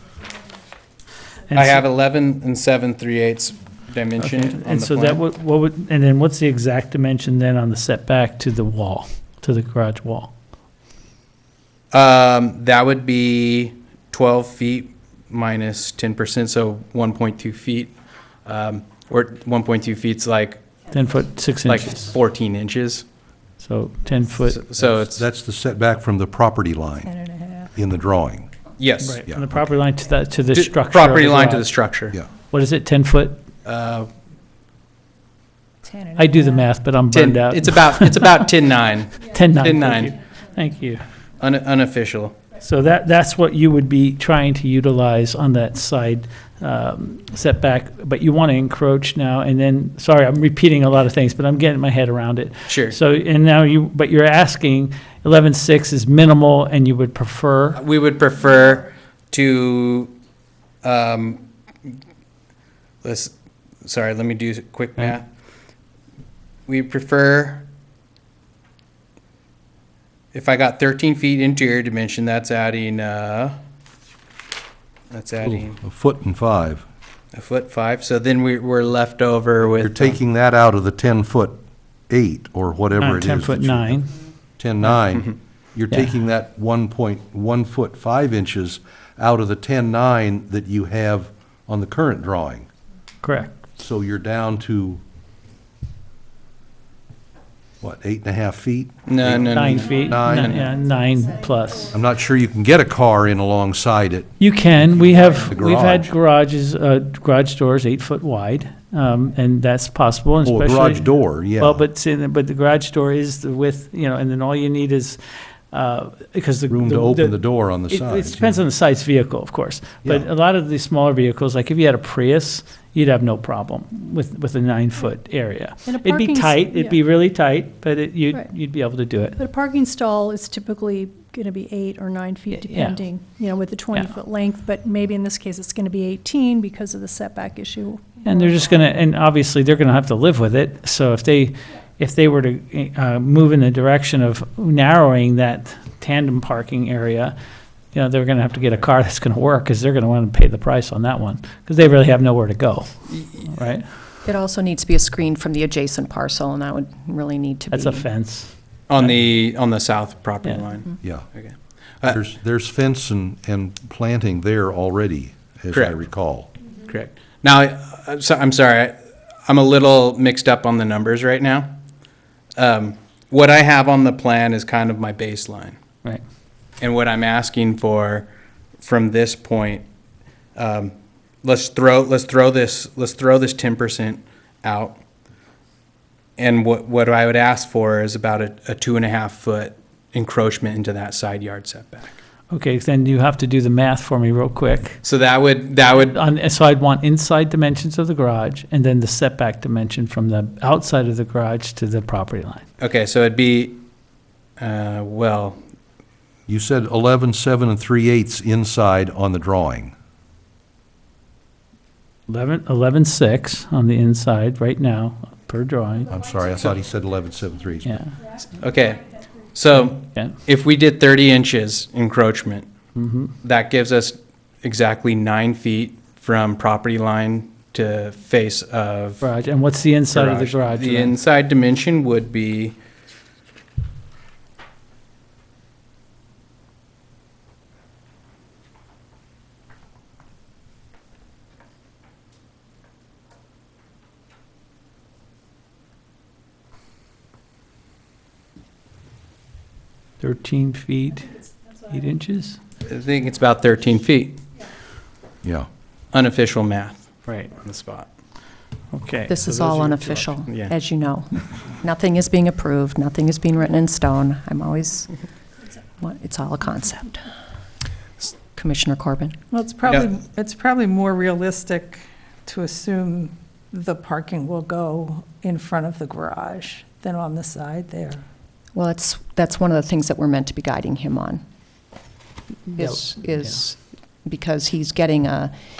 I have 11 and 7 3 eighths dimension on the plan. Okay, And so that, would- what would, and then what's the exact dimension then on the setback to the wall, to the garage wall? Um, that would be twelve feet minus ten percent, so one point two feet. Um, or one point two feet's like, 10 foot, 6 like inches. fourteen inches. So 10 foot, So it's, That's the setback from the property line Ten and a half. in the drawing. yes. right, yeah, from the property line to the, to the To- structure. of Property line to the garage. structure. Yeah. What is it, 10 foot? Uh, Ten and a I do the half. math, but I'm ten, burned out. it's about, it's about ten nine, 10, 10, 9. thank nine. you. Thank you. un, unofficial. So that, that's what you would be trying to utilize on that side um, setback, but you want to encroach now, and then, sorry, I'm repeating a lot of things, but I'm getting my head around it. Sure. So, and now you, but you're asking, 11.6 is minimal, and you would prefer, We would prefer to, um, let's, sorry, let me do s- quick Okay. math. We prefer, if I got thirteen feet interior dimension, that's adding, uh, that's adding A foot and five. a foot five, so then we, we're left over with. You're um, taking that out of the 10-foot eight or whatever uh, it is. 10 foot that you- 9. 10, Mm-hmm. nine. You're Yeah. taking that 1.1 foot 5 inches out of the 10, nine that you have on the current drawing. Correct. So you're down to, what, eight and a half feet? No, no, no, Nine no. feet, Nine. Um, ni- yeah, nine plus. I'm not sure you can get a car in alongside it. You can, we have, The we've had garage. garages, uh, garage doors eight foot wide, um, and that's possible, and Oh, a especially. garage door, yeah. Well, but, see, but the garage door is the width, you know, and then all you need is, uh, because the. Room to open the door on the It- side. It depends on the size vehicle, of course. But Yeah. a lot of these smaller vehicles, like if you had a Prius, you'd have no problem with, with a nine-foot area. And a It'd be parking s- tight, it'd yeah. be really tight, but it, you'd, Right. you'd be able to do it. But a parking stall is typically going to be eight or nine feet, Yeah. depending, you know, with the 20-foot length, but maybe in this case, it's going to be 18 because of the setback issue. And they're just gonna, and obviously, they're gonna have to live with it. So if they, if they were to, uh, move in the direction of narrowing that tandem parking area, you know, they're gonna have to get a car that's gonna work, because they're gonna want to pay the price on that one, because they really have nowhere to go, right? It also needs to be a screen from the adjacent parcel, and that would really need to be. That's a fence. On the, on the south property Yeah. Mm-hmm. line. Yeah. Okay. Uh, There's, there's fence and, and planting there already, as I Correct. recall. Correct. Now, I- I'm so- I'm sorry, I- I'm a little mixed up on the numbers right now. Um, What I have on the plan is kind of my baseline. Right. And what I'm asking for from this point, um, let's throw, let's throw this, let's throw this 10% out. And what, what I would ask for is about a a two and a half foot encroachment into that side yard setback. Okay, then you have to do the math for me real quick. So that would, that would On, so I'd want inside dimensions of the garage and then the setback dimension from the outside of the garage to the property line. Okay, so it'd be, uh, well, You said 11, 7, and 3 eighths inside on the drawing. Eleven, eleven six on the inside right now per drawing. I'm sorry, I thought he said 11, 7, 3 eighths. Yeah, okay. So yeah. if we did 30 inches encroachment, mhm. that gives us exactly nine feet from property line to face of Garage, and what's the inside of the garage? The then? inside dimension would be Thirteen feet, eight inches? I think it's about 13 feet, Yeah. unofficial math Right, on the spot. okay. This so is those are all your two unofficial, Yeah. as you know. Nothing is being approved, nothing is being written in stone. I'm always, what- it's all a concept. Commissioner Corbin? Well, it's probably, it's probably more realistic to assume the parking will go in front of the garage than on the side there. Well, it's, that's one of the things that we're meant to be guiding him on, is, is because he's getting a,